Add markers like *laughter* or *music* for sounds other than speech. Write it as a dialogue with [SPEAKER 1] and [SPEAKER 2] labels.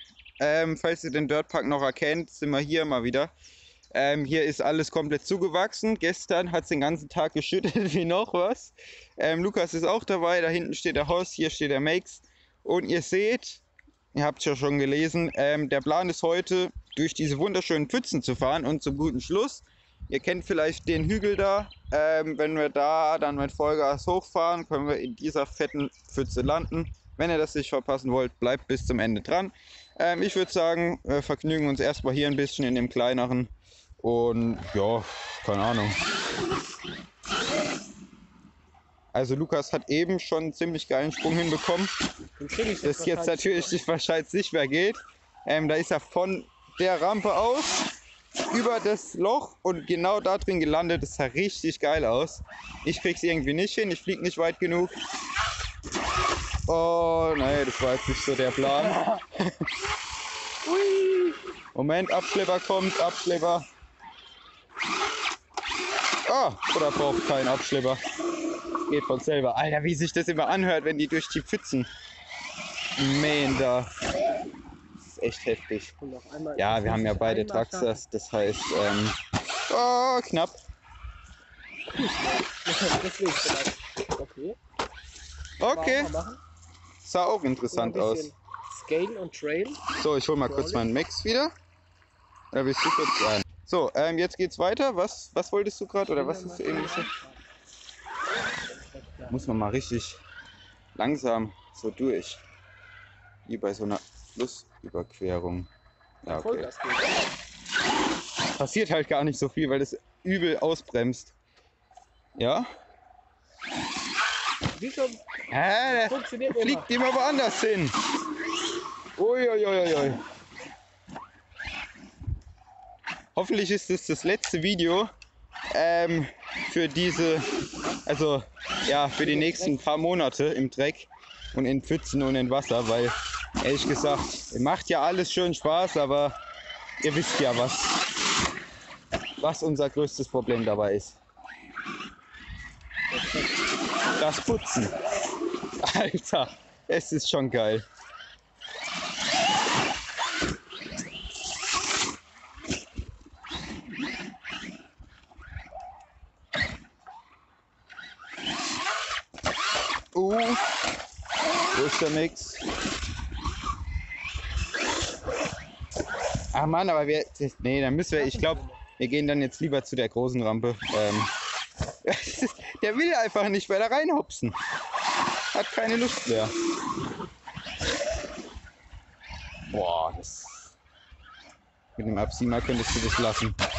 [SPEAKER 1] ähm, falls ihr den Dirtpark noch erkennt, sind wir hier mal wieder. Ähm, hier ist alles komplett zugewachsen. Gestern hat es den ganzen Tag geschüttet *laughs* wie noch was. Ähm, Lukas ist auch dabei. Da hinten steht der Hoss, hier steht der Max. Und ihr seht, ihr habt es ja schon gelesen, ähm, der Plan ist heute, durch diese wunderschönen Pfützen zu fahren. Und zum guten Schluss, ihr kennt vielleicht den Hügel da. Ähm, wenn wir da dann mit Vollgas hochfahren, können wir in dieser fetten Pfütze landen. Wenn ihr das nicht verpassen wollt, bleibt bis zum Ende dran. Ähm, ich würde sagen, wir vergnügen uns erstmal hier ein bisschen in dem kleineren und ja, keine Ahnung. Also Lukas hat eben schon einen ziemlich geilen Sprung hinbekommen. Das jetzt natürlich wahrscheinlich nicht mehr geht. Ähm, da ist er von der Rampe aus über das Loch und genau da drin gelandet. Das sah richtig geil aus. Ich krieg's irgendwie nicht hin. Ich fliege nicht weit genug. Oh, nee, das war jetzt nicht so der Plan. *laughs* Moment, Abschlepper kommt, Abschlepper. Ah, oder braucht keinen Abschlepper. Geht von selber. Alter, wie sich das immer anhört, wenn die durch die Pfützen mähen da. Echt heftig. Ja, wir haben ja beide Traxas, das heißt, ähm, oh, knapp.
[SPEAKER 2] Okay.
[SPEAKER 1] Okay, sah auch interessant aus.
[SPEAKER 2] Scale und Trail.
[SPEAKER 1] So, ich hol mal kurz meinen Max wieder. Da bist du kurz rein. So, ähm, jetzt geht's weiter. Was, was wolltest du gerade oder was hast du eben gesagt? Muss man mal richtig langsam so durch. Wie bei so einer Flussüberquerung. Ja, okay. Passiert halt gar nicht so viel, weil das übel ausbremst. Ja?
[SPEAKER 2] Wie schon
[SPEAKER 1] Hä,
[SPEAKER 2] funktioniert immer.
[SPEAKER 1] fliegt immer woanders hin. Uiuiuiui. Hoffentlich ist es das letzte Video ähm, für diese, also ja, für die nächsten paar Monate im Dreck und in Pfützen und in Wasser, weil ehrlich gesagt, macht ja alles schön Spaß, aber ihr wisst ja, was, was unser größtes Problem dabei ist. Das Putzen. *laughs* Alter, es ist schon geil. Uh, wo ist der Mix? Ach Mann, aber wir. Nee, dann müssen wir. Ich glaube, wir gehen dann jetzt lieber zu der großen Rampe. Ähm, *laughs* der will einfach nicht da reinhopsen. Hat keine Lust mehr. Boah, das. Mit dem Absiemer könntest du das lassen.